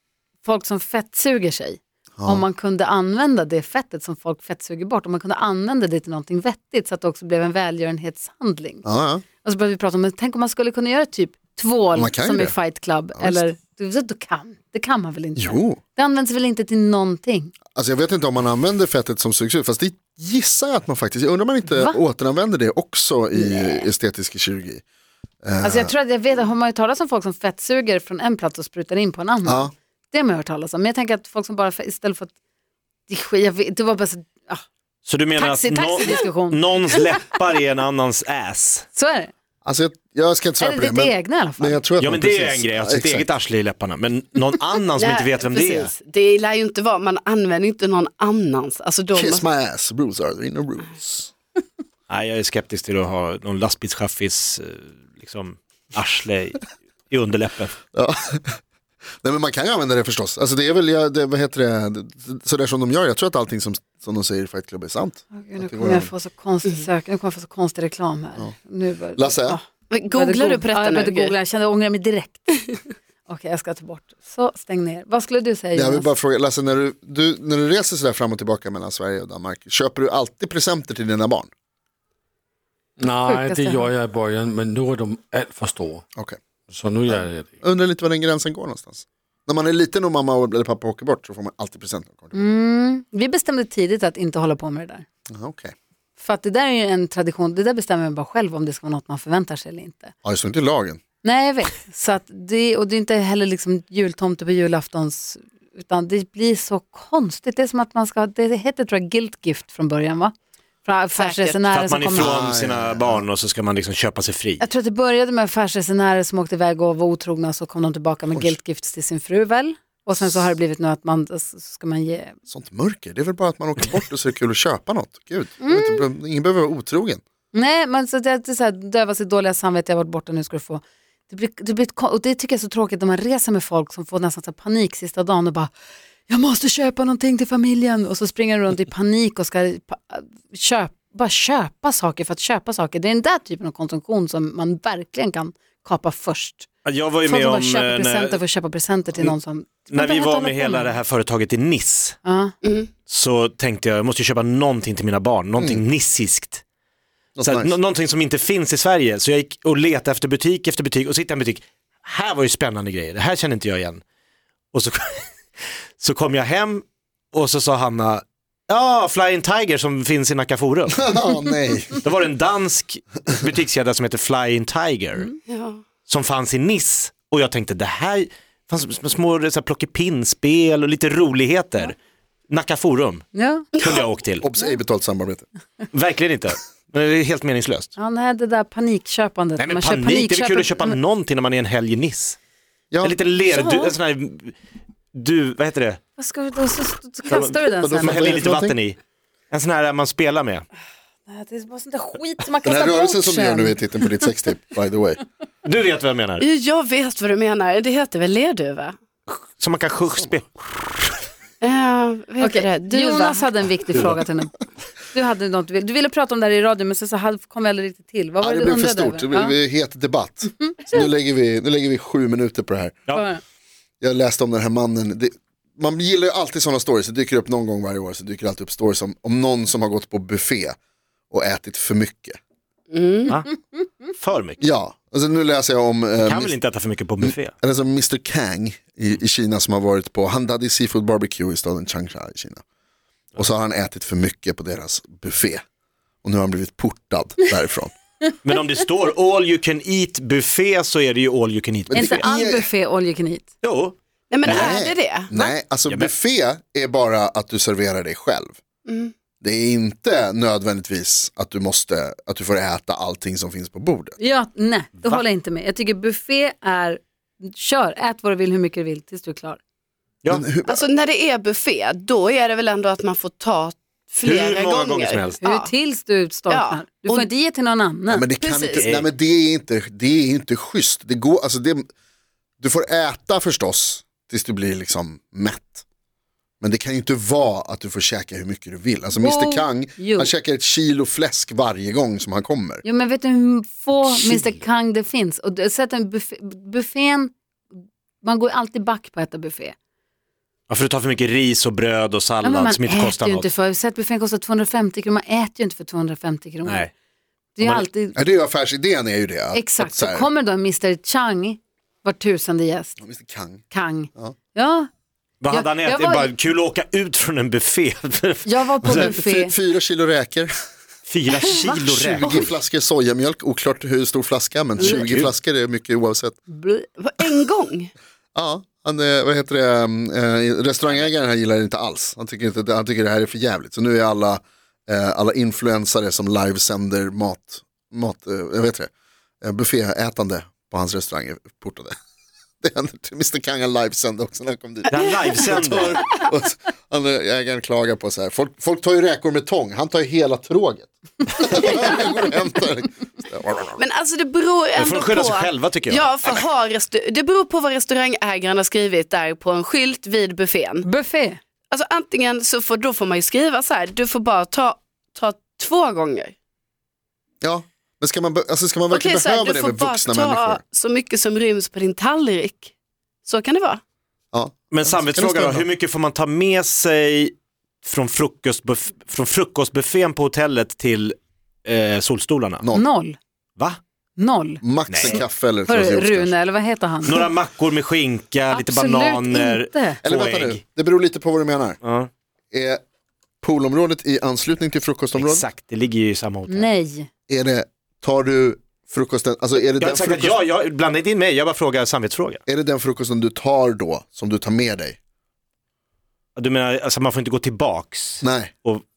folk som fettsuger sig. Om man kunde använda det fettet som folk fettsuger bort, om man kunde använda det till någonting vettigt så att det också blev en välgörenhetshandling. Ja, ja. Och så började vi prata om, men tänk om man skulle kunna göra typ tvål Man kan ju som i det. Fight Club. eller, du, vet, du kan, det kan man väl inte? Jo, Det används väl inte till någonting? alltså jag vet inte om man använder fettet som sugs ut, fast det gissar jag att man faktiskt, jag undrar om man inte Va? återanvänder det också i estetisk kirurgi. Äh. Alltså jag tror att jag vet, har man ju talat om folk som fettsuger från en plats och sprutar in på en annan? Ja. Det har man hört talas om. Men jag tänker att folk som bara, för, istället för att, det, sk- jag vet, det var bara så, ah, Så du menar taxi, att nå- taxidiskussion. någons läppar är en annans ass? Så är det. Alltså jag, jag ska inte svära Eller på det det, är det egna i alla fall. men jag tror att Ja man men det är ju en precis- grej, alltså Ja, sitt eget exakt. arsle i läpparna. Men någon annan som inte vet vem det är. Precis. Det lär ju inte vara, man använder inte någon annans. Alltså de, Kiss my ass, rules are there ain't no rules. Nej, jag är skeptisk till att ha någon lastbilschaffis eh, liksom, arsle i, i underläppen. Ja. Nej men man kan ju använda det förstås. Alltså det är väl, ja, det, vad heter det, sådär som de gör, jag tror att allting som, som de säger i Fight Club är sant. Åh, Gud, nu kommer jag få så konstig sök, nu kommer jag få så konstig reklam här. Nu bör, Lasse? Ja, Men jag Googlar började du go- på ja, detta jag nu? började Gry? googla, jag kände jag ångrar mig direkt. Okej, jag ska ta bort. Så, stäng ner. Vad skulle du säga Jag vill Jonas? bara fråga, Lasse, när du, du, när du reser sådär fram och tillbaka mellan Sverige och Danmark, köper du alltid presenter till dina barn? Nej, Sjukaste det jag gör jag i början, men nu är de allt för stora. Okej. Så nu gör jag det. Undrar lite var den gränsen går någonstans. När man är liten och mamma och- eller pappa åker bort så får man alltid presenter. Mm. Mm, vi bestämde tidigt att inte hålla på med det där. Okej. För att det där är ju en tradition, det där bestämmer man bara själv om det ska vara något man förväntar sig eller inte. Ja, det står inte i lagen. Nej, jag vet. Så att det, och det är inte heller liksom jultomte på julaftons... Utan det blir så konstigt. Det är som att man ska... Det heter tror jag guilt gift från början va? Från För affärsresenärer att som man är kommer... ifrån sina barn och så ska man liksom köpa sig fri. Jag tror att det började med affärsresenärer som åkte iväg och var otrogna så kom de tillbaka med guilt gifts till sin fru väl? Och sen så har det blivit nu att man så ska man ge... Sånt mörker, det är väl bara att man åker bort och så är det kul att köpa något. Gud, jag vet inte, ingen behöver vara otrogen. Nej, men så det är så här, döva sitt dåliga samvete, jag har varit borta, nu ska du få... Det, blir, det, blir ett, kon- och det tycker jag är så tråkigt när man reser med folk som får nästan så här panik sista dagen och bara jag måste köpa någonting till familjen och så springer de runt i panik och ska pa- köpa bara köpa saker för att köpa saker. Det är den där typen av konsumtion som man verkligen kan kapa först. Jag var ju Folk med som bara om köper eh, presenter när, för att köpa presenter till någon som... när vi Vänta, var hålla med på hela det här företaget i Nice Ja. så tänkte jag, jag måste ju köpa någonting till mina barn, någonting nissiskt. Mm. Något Så här, nice. nå- Någonting som inte finns i Sverige. Så jag gick och letade efter butik efter butik och så hittade jag en butik. Här var ju spännande grejer, det här känner inte jag igen. Och så, så kom jag hem och så sa Hanna, ja, Flying Tiger som finns i Nacka Forum. Ja, nej. Då var det en dansk butikskedja som heter Flying Tiger Mm. Ja. som fanns i Nice och jag tänkte det här fanns sm- små så här, plockepinnspel och lite roligheter. Nacka Forum Ja. kunde jag ha åkt till. Obs, ej betalt samarbete. Verkligen inte. Men Det är helt meningslöst. ja, nej det där panikköpandet. Nej men Man kör panik, det är väl kul panikköpet- att köpa någonting när man är en helg i Nice. Mm. Ja, En liten ler, Ja. du, en sån här, du, vad heter det, Vad ska vi då? Så, så, så kastar du den sen. Vadå, man vad är häller i det lite för någonting? vatten i. En sån här man spelar med. Nej, Det är bara sånt där skit som man den kastar här bort rörelsen som du gör sen. nu är titeln på ditt sextape, by the way. Du vet vad jag menar, Jag vet vad du menar, det heter väl lerduva? som man kan sjuh- spela. Eh, vad heter Okej, det? Duva. Jonas hade en viktig fråga till nu. Du, hade något, du ville- du ville prata om det här i radio men sen så hade- kom jag aldrig riktigt till. Vad var Ja, det det du blev för undrade stort, det över? blev en het debatt. Så nu, lägger vi, nu lägger vi sju minuter på det här. Ja. Jag läste om den här mannen. Det, man gillar ju alltid sådana stories, det dyker upp någon gång varje år så dyker det alltid upp stories om, om någon som har gått på buffé och ätit för mycket. För mycket. Ja, alltså nu läser jag om eh, Kan väl inte äta för mycket på buffé? Eller som Mr Kang Mm. i, i Kina som har varit på, han hade seafood barbecue i staden Changsha i Kina. Och så har han ätit för mycket på deras buffé. Och nu har han blivit portad därifrån. Men om det står all you can eat buffé så är det ju all you can eat Är Men- inte buffé. Det all är- buffé all you can eat? Jo, Nej men Nej. är det det? Nej, alltså Ja, men- buffé är bara att du serverar dig själv. Mm. Det är inte nödvändigtvis att du, måste, att du får äta allting som finns på bordet. Ja, nej, det Va? håller jag inte med. Jag tycker buffé är, kör, ät vad du vill hur mycket du vill tills du är klar. Ja. Men hur, Alltså när det är buffé, då är det väl ändå att man får ta flera Hur många gånger som helst. Hur Ja. tills du storknar. Ja, Du får och- inte ge till någon annan. Nej, men det, kan precis. inte, nej, men det, är inte, det är inte schysst. Det går, alltså det, du får äta förstås tills du blir liksom mätt. Men det kan ju inte vara att du får käka hur mycket du vill. Alltså Mr Oh, Kang, jo. han käkar ett kilo fläsk varje gång som han kommer. Jo, men vet du hur få Shit. Mr Kang det finns? Och du- sätt en buffé, buffén, man går ju alltid back på att äta buffé. Ja, för du tar för mycket ris och bröd och Ja, sallad men man som inte äter kostar ju något. inte för, sätt buffén kostar 250 kronor, man äter ju inte för 250 kronor. Nej. Det är ju man- alltid, Ja, det är ju affärsidén är ju det. att- exakt, att så så här, kommer då Mr Chang, var tusende gäst, Mr Kang. Kang. Ja. Ja, Vad hade Jag- han ätit? jag var- Bara kul att åka ut från en buffé. jag var Alltså, på buffé. Fy- Fyra kilo räkor, Fyra kilo räkor. 20 flaskor sojamjölk, oklart hur stor flaska, men 20 Gud. flaskor är mycket oavsett. Bli- På En gång? Ja, han, eh, vad heter det, um, eh, restaurangägaren här gillar det inte alls. Han tycker, inte, han tycker det här är för jävligt. Så nu är alla, eh, alla influensare som livesänder mat, mat eh, jag vet det, eh, bufféätande på hans restaurang är portade. Det händer till Mr Kanga livesände också när han kom dit. Den livesänder. Och så- Han, eh, ägaren klagar på så här, folk, folk tar ju räkor med tång, han tar ju hela tråget. Han går och hämtar. Men alltså det beror ändå Men på. får de skylla sig själva, tycker jag. Ja, för har restau- det beror på vad restaurangägaren har skrivit där på en skylt vid buffén. Buffé, Alltså antingen så får, då får man ju skriva så här, du får bara ta, ta två gånger. Ja, men ska man, be- alltså ska man verkligen Okej, så här, behöva du det får med bara vuxna ta människor? så mycket som ryms på din tallrik. Så kan det vara. Ja. Men samvetsfråga då, stämma. hur mycket får man ta med sig från, frukostbuff från frukostbuffén på hotellet till eh, solstolarna? Noll. noll, Va? noll. Max en Nej. kaffe eller ett Hör glas du, juice kanske. Rune, eller vad heter han? Några mackor med skinka, lite Absolut bananer, inte. Eller två vänta ägg. nu, det beror lite på vad du menar. Ja, Är poolområdet i anslutning till frukostområdet? exakt, det ligger ju i samma Mm. hotell. Nej, Är det, tar du frukosten, alltså är det, Jag har den inte sagt att frukost, jag, jag blandar inte in mig, jag bara frågar samvetsfråga. är det den frukosten du tar då som du tar med dig? Du menar, alltså man får inte gå tillbaks? Nej. Och-